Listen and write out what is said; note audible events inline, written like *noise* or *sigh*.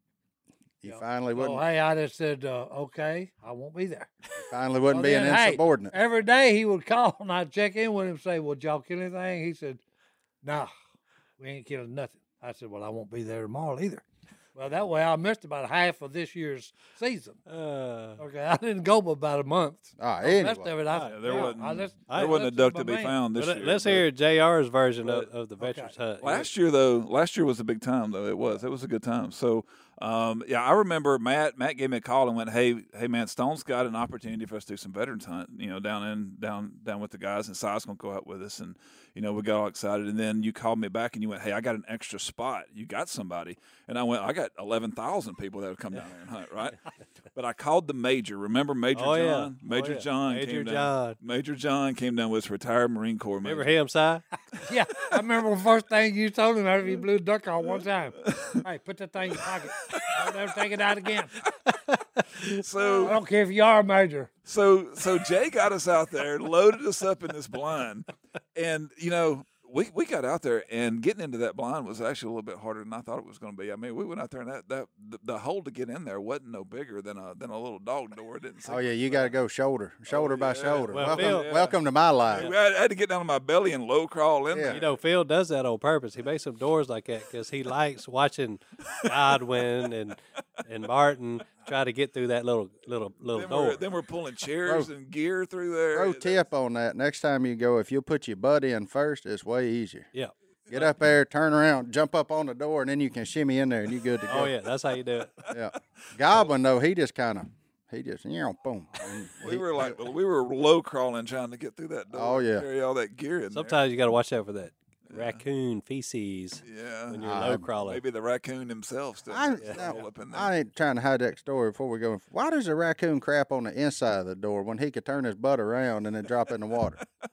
You Yeah. finally So wouldn't. hey, I just said, uh, "Okay, I won't be there." Finally wouldn't Well, be an then, hey, insubordinate. every day he would call and I'd check in with him and say, Well, did y'all kill anything? He said, Nah, we ain't killing nothing. I said, Well, I won't be there tomorrow either. Well, that way I missed about half of this year's season. uh, Okay, I didn't go but about a month. Ah, The rest anyway. of it, I, Yeah, there wasn't, I just, there wasn't a duck to be found this but year. let's but hear Jr's version of, of the okay. Veterans Hunt. Last year though, last year was a big time though. It was. It was a good time. So, um, yeah, I remember Matt. Matt gave me a call and went, "Hey, hey, man, Stone's got an opportunity for us to do some veterans hunt. You know, down in down down with the guys, and Si's gonna go out with us." And you know, we got all excited. And then you called me back and you went, "Hey, I got an extra spot. You got somebody?" And I went, "I got eleven thousand people that would come down there and *laughs* hunt, right?" But I called the major. Remember Major Oh, yeah. John? Oh, Major yeah. John Major came down. John. Major John came down with his retired Marine Corps. Major. remember him, Si? yeah, I remember the first thing you told him after he blew a duck on one time. hey, put that thing in your pocket. Don't ever take it out again. So I don't care if you are a major. So so Jay got us out there, loaded us up in this blind, and you know we, we got out there and getting into that blind was actually a little bit harder than I thought it was going to be. I mean, we went out there and that, that the, the hole to get in there wasn't no bigger than a than a little dog door. It didn't seem Oh yeah, you got to go shoulder, shoulder by shoulder. Oh, Well, welcome, Phil- welcome to my life. I had- I had to get down on my belly and low crawl in Yeah. there. You know, Phil does that on purpose. He makes some doors like that because he likes watching Godwin and and Martin try to get through that little little little then, door. we're, then *laughs* we're pulling chairs and gear through there. uh, Pro tip on that: next time you go, if you put your butt in first, it's way easier. yeah. Get up there, turn around, jump up on the door, and then you can shimmy in there, and you're good to go. Oh yeah, that's how you do it. yeah. Goblin though, he just kind of, he just, you know, boom. And *laughs* We he- were like we were low crawling trying to get through that door. Oh, and yeah. carry all that gear in. Sometimes you got to watch out for that raccoon feces there. yeah, when you're Ah, low crawling. maybe the raccoon himself still I, gets now, all up in there. I ain't trying to hijack story before we go. Why does a raccoon crap on the inside of the door when he could turn his butt around and then drop in *laughs* the water?